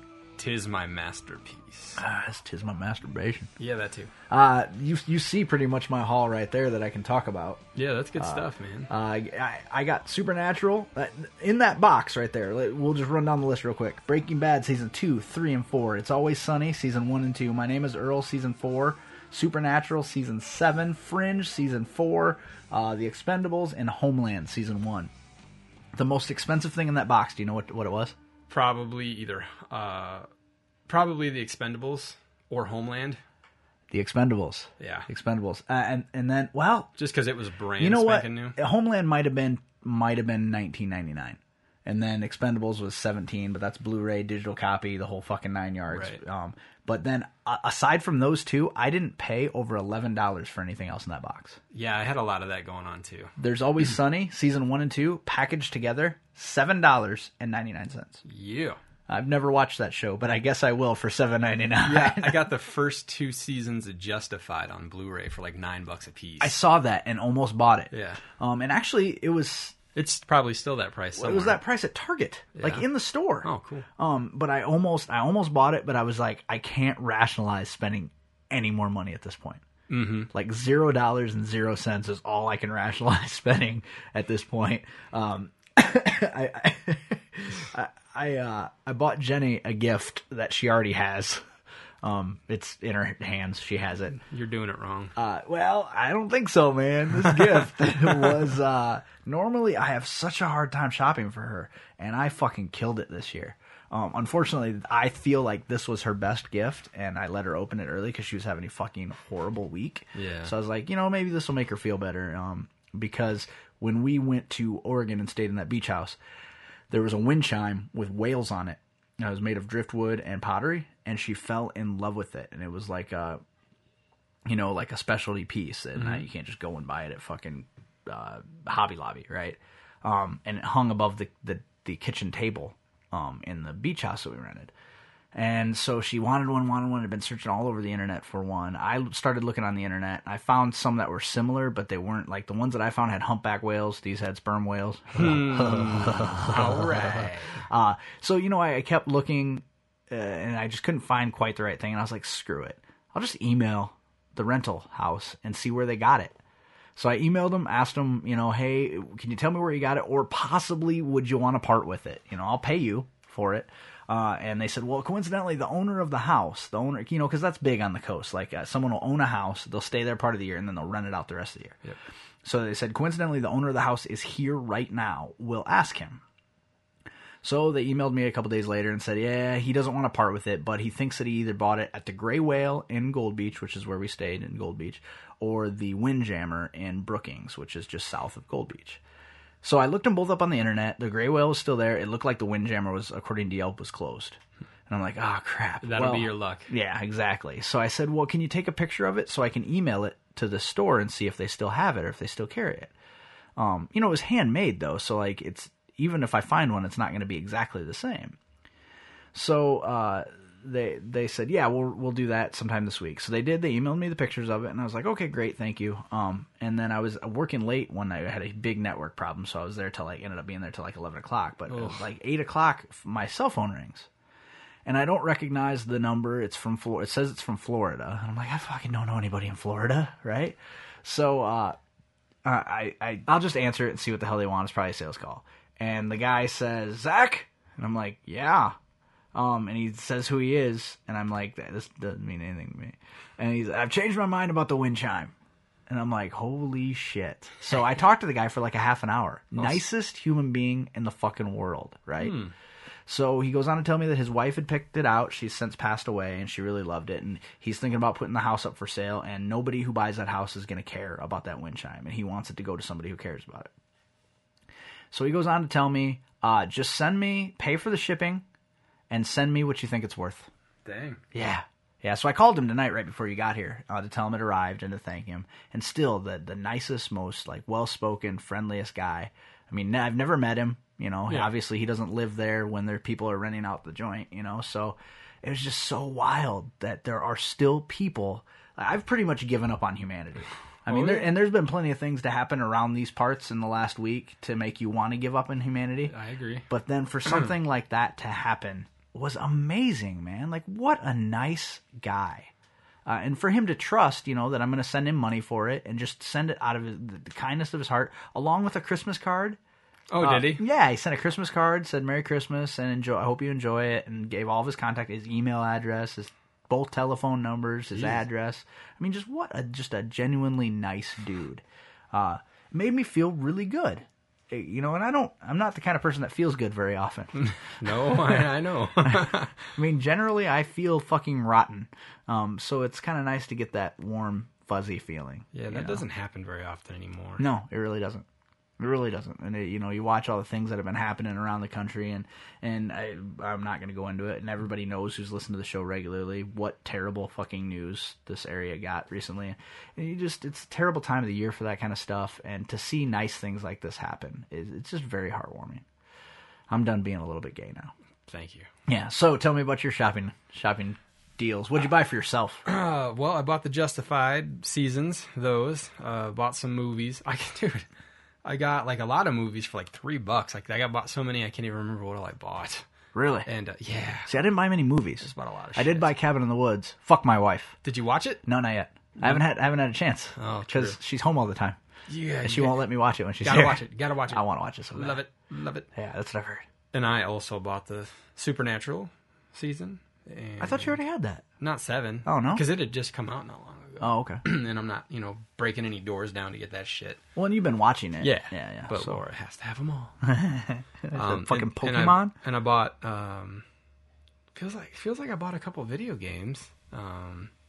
Tis my masterpiece. ah, this tis my masturbation. Yeah, that too. Uh, you you see pretty much my haul right there that I can talk about. Yeah, that's good stuff, man. Uh, I, I got Supernatural uh, in that box right there. Let- We'll just run down the list real quick. Breaking Bad season two, three, and four. It's Always Sunny season one and two. My Name Is Earl season four. Supernatural season seven. Fringe season four. Uh, the Expendables and Homeland season one. The most expensive thing in that box. Do you know what what it was? probably either, uh, probably The Expendables or Homeland. The Expendables. Yeah. Expendables. Uh, and and then well, Just because it was brand you know what? spanking new. Homeland might have been might have been 1999, and then Expendables was 17, but that's Blu-ray, digital copy, the whole fucking nine yards. Right. Um, but then uh, aside from those two, I didn't pay over eleven dollars for anything else in that box. Yeah, I had a lot of that going on too. There's Always Sunny season one and two packaged together, seven dollars and ninety nine cents. Yeah. I've never watched that show, but I guess I will for seven ninety nine. Yeah, I got the first two seasons of Justified on Blu-ray for like nine bucks a piece. I saw that and almost bought it. Yeah. Um, and actually, it was It's probably still that price. Well, Somewhere. it was that price at Target, like Yeah. in the store. Oh, cool. Um, but I almost, I almost bought it, but I was like, I can't rationalize spending any more money at this point. Mm-hmm. Like zero dollars and zero cents is all I can rationalize spending at this point. Um, I, I, I, uh, I bought Jenny a gift that she already has. Um, it's in her hands. She has it. You're doing it wrong. Uh, well, I don't think so, man. This gift was uh, normally I have such a hard time shopping for her, and I fucking killed it this year. Um, unfortunately, I feel like this was her best gift, and I let her open it early because she was having a fucking horrible week. Yeah. So I was like, you know, maybe this will make her feel better. Um, because when we went to Oregon and stayed in that beach house, there was a wind chime with whales on it. And It was made of driftwood and pottery, and she fell in love with it. And it was like uh, a, you know, like a specialty piece, and Mm-hmm. uh, you can't just go and buy it at fucking uh, Hobby Lobby, right? Um, and it hung above the the, the kitchen table um, in the beach house that we rented. And so she wanted one, wanted one. I'd been searching all over the internet for one. I started looking on the internet. I found some that were similar, but they weren't like the ones that I found had humpback whales. These had sperm whales. Hmm. All right. Uh, so you know, I, I kept looking, uh, and I just couldn't find quite the right thing. And I was like, "Screw it! I'll just email the rental house and see where they got it." So I emailed them, asked them, you know, "Hey, can you tell me where you got it, or possibly would you want to part with it? You know, I'll pay you for it." Uh, and they said, well, coincidentally, the owner of the house, the owner, you know, because that's big on the coast. Like, uh, someone will own a house, they'll stay there part of the year, and then they'll rent it out the rest of the year. So they said, coincidentally, the owner of the house is here right now. We'll ask him. So they emailed me a couple days later and said, yeah, he doesn't want to part with it, but he thinks that he either bought it at the Gray Whale in Gold Beach, which is where we stayed in Gold Beach, or the Windjammer in Brookings, which is just south of Gold Beach. So I looked them both up on the internet. The Gray Whale was still there. It looked like the Windjammer was, according to Yelp, was closed. And I'm like, oh crap. That'll be Well, your luck. yeah, exactly. So I said, "Well, can you take a picture of it so I can email it to the store and see if they still have it or if they still carry it?" Um, you know, it was handmade though, so like it's even if I find one, it's not going to be exactly the same. So uh, they they said, "Yeah, we'll we'll do that sometime this week." So they did. They emailed me the pictures of it, and I was like, "Okay, great, thank you." Um, and then I was working late one night. I had a big network problem, so I was there till like ended up being there till like eleven o'clock. But it was like eight o'clock, f- my cell phone rings and I don't recognize the number. It's from Florida. It says it's from Florida. And I'm like, I fucking don't know anybody in Florida, right? So uh, I, I I'll just answer it and see what the hell they want. It's probably a sales call. And the guy says, Zach, and I'm like, yeah. Um, and he says who he is, and I'm like, "That- this doesn't mean anything to me. And he's, I've changed my mind about the wind chime. And I'm like, holy shit. So I talked to the guy for like a half an hour. Nicest human being in the fucking world, right? So he goes on to tell me that his wife had picked it out. She's since passed away and she really loved it. And he's thinking about putting the house up for sale. And nobody who buys that house is going to care about that wind chime. And he wants it to go to somebody who cares about it. So he goes on to tell me uh, just send me, pay for the shipping, and send me what you think it's worth. Dang. Yeah. Yeah, so I called him tonight right before you got here uh, to tell him it arrived and to thank him. And still, the the nicest, most like well spoken, friendliest guy. I mean, I've never met him. You know, Yeah. obviously he doesn't live there when their people are renting out the joint. You know, so it was just so wild that there are still people. I've pretty much given up on humanity. I mean, Oh, there, yeah. and there's been plenty of things to happen around these parts in the last week to make you want to give up on humanity. I agree. But then for something like that to happen was amazing, man. Like, what a nice guy. Uh, and for him to trust, you know, that I'm going to send him money for it and just send it out of his, the, the kindness of his heart, along with a Christmas card. Oh, Uh, did he? Yeah, he sent a Christmas card, said Merry Christmas and enjoy. I hope you enjoy it, and gave all of his contact, his email address, his both telephone numbers, his address. I mean, just what a just a genuinely nice dude. Uh, made me feel really good, Eh, you know. And I don't, I'm not the kind of person that feels good very often. No, I, I know. I mean, generally, I feel fucking rotten. Um, so it's kind of nice to get that warm, fuzzy feeling. yeah, you that know? doesn't happen very often anymore. No, it really doesn't. It really doesn't. And it, you know, you watch all the things that have been happening around the country, and and I, I'm not going to go into it. And everybody knows who's listened to the show regularly what terrible fucking news this area got recently. And you just, it's a terrible time of the year for that kind of stuff. And to see nice things like this happen is it's just very heartwarming. I'm done being a little bit gay now. Thank you. Yeah. So tell me about your shopping shopping deals. What'd you buy for yourself? Uh, well, I bought the Justified seasons, those. Uh, bought some movies. I dude, I got like a lot of movies for like three bucks. Like I got bought so many I can't even remember what all I bought. Really? And uh, yeah, See, I didn't buy many movies. Just bought a lot of I did shit. buy Cabin in the Woods. Fuck my wife. did you watch it? No, not yet. I haven't had I haven't had a chance. Oh, because true. she's home all the time. Yeah, And she won't let me watch it when she's Gotta here. watch it. Gotta watch it. I want to watch it. So bad. Love it. Love it. Yeah, that's what I've heard. And I also bought the Supernatural season. And I thought you already had that. not seven. Oh, no? because it had just come out not long ago. Oh, okay. and I'm not, you know, breaking any doors down to get that shit. Well, and you've been watching it. Yeah, yeah, yeah. But so, Laura has to have them all. the fucking and- Pokemon. And I, and I bought. Um, feels like feels like I bought a couple video games. Um,